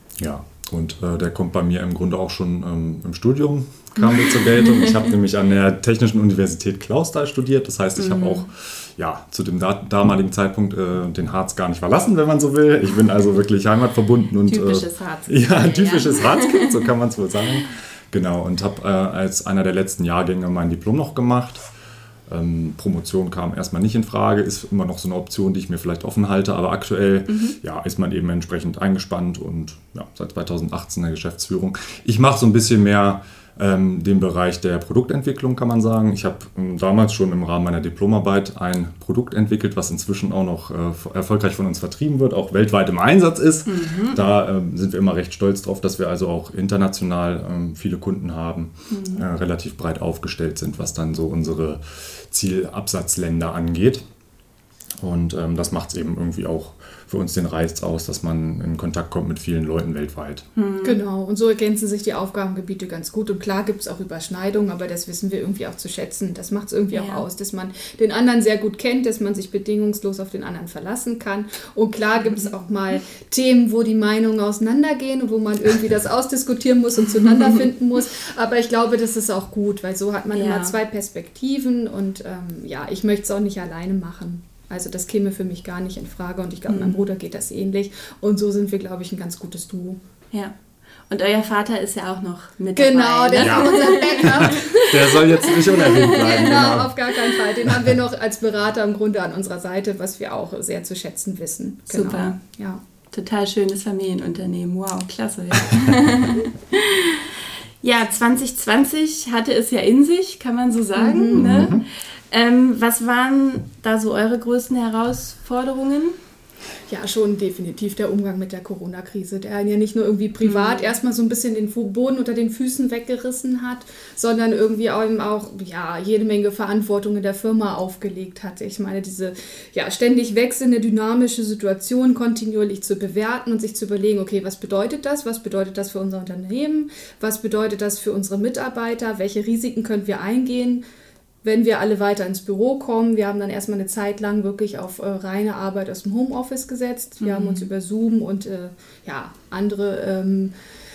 Ja, und äh, der kommt bei mir im Grunde auch schon ähm, im Studium, kam der zur Geltung. Ich habe nämlich an der Technischen Universität Klausthal studiert. Das heißt, ich habe mhm. auch ja, zu dem da damaligen Zeitpunkt äh, den Harz gar nicht verlassen, wenn man so will. Ich bin also wirklich heimatverbunden und. Äh, typisches Harz. Ja, typisches ja. Harzkind, so kann man es wohl sagen. Genau, und habe äh, als einer der letzten Jahrgänge mein Diplom noch gemacht ähm, Promotion kam erstmal nicht in Frage, ist immer noch so eine Option, die ich mir vielleicht offen halte, aber aktuell mhm. ja, ist man eben entsprechend eingespannt und ja, seit 2018 in der Geschäftsführung. Ich mache so ein bisschen mehr ähm, den Bereich der Produktentwicklung, kann man sagen. Ich habe ähm, damals schon im Rahmen meiner Diplomarbeit ein Produkt entwickelt, was inzwischen auch noch äh, erfolgreich von uns vertrieben wird, auch weltweit im Einsatz ist. Mhm. Da äh, sind wir immer recht stolz drauf, dass wir also auch international äh, viele Kunden haben, mhm. Äh, relativ breit aufgestellt sind, was dann so unsere Zielabsatzländer angeht. Und ähm, das macht es eben irgendwie auch für uns den Reiz aus, dass man in Kontakt kommt mit vielen Leuten weltweit. Mhm. Genau, und so ergänzen sich die Aufgabengebiete ganz gut. Und klar gibt es auch Überschneidungen, aber das wissen wir irgendwie auch zu schätzen. Das macht es irgendwie ja. auch aus, dass man den anderen sehr gut kennt, dass man sich bedingungslos auf den anderen verlassen kann. Und klar gibt es auch mal Themen, wo die Meinungen auseinandergehen und wo man irgendwie das ausdiskutieren muss und zueinander finden muss. Aber ich glaube, das ist auch gut, weil so hat man ja. immer zwei Perspektiven und ähm, ja, ich möchte es auch nicht alleine machen. Also das käme für mich gar nicht in Frage und ich glaube, mhm. meinem Bruder geht das ähnlich. Und so sind wir, glaube ich, ein ganz gutes Duo. Ja. Und euer Vater ist ja auch noch mit genau, dabei. Genau, der ja. ist unser Backup. Der soll jetzt nicht unerwähnt bleiben. Genau, genau, auf gar keinen Fall. Den haben wir noch als Berater im Grunde an unserer Seite, was wir auch sehr zu schätzen wissen. Genau. Super. Ja. Total schönes Familienunternehmen. Wow, klasse. Ja. ja, 2020 hatte es ja in sich, kann man so sagen. Mhm. Ne? Ähm, was waren da so eure größten Herausforderungen? Ja, schon definitiv der Umgang mit der Corona-Krise, der ja nicht nur irgendwie privat mhm. erstmal so ein bisschen den Boden unter den Füßen weggerissen hat, sondern irgendwie auch, auch ja, jede Menge Verantwortung in der Firma aufgelegt hat. Ich meine, diese ja, ständig wechselnde dynamische Situation kontinuierlich zu bewerten und sich zu überlegen, okay, was bedeutet das? Was bedeutet das für unser Unternehmen? Was bedeutet das für unsere Mitarbeiter? Welche Risiken können wir eingehen? Wenn wir alle weiter ins Büro kommen. Wir haben dann erstmal eine Zeit lang wirklich auf äh, reine Arbeit aus dem Homeoffice gesetzt. Wir mhm. haben uns über Zoom und äh, ja, andere ähm,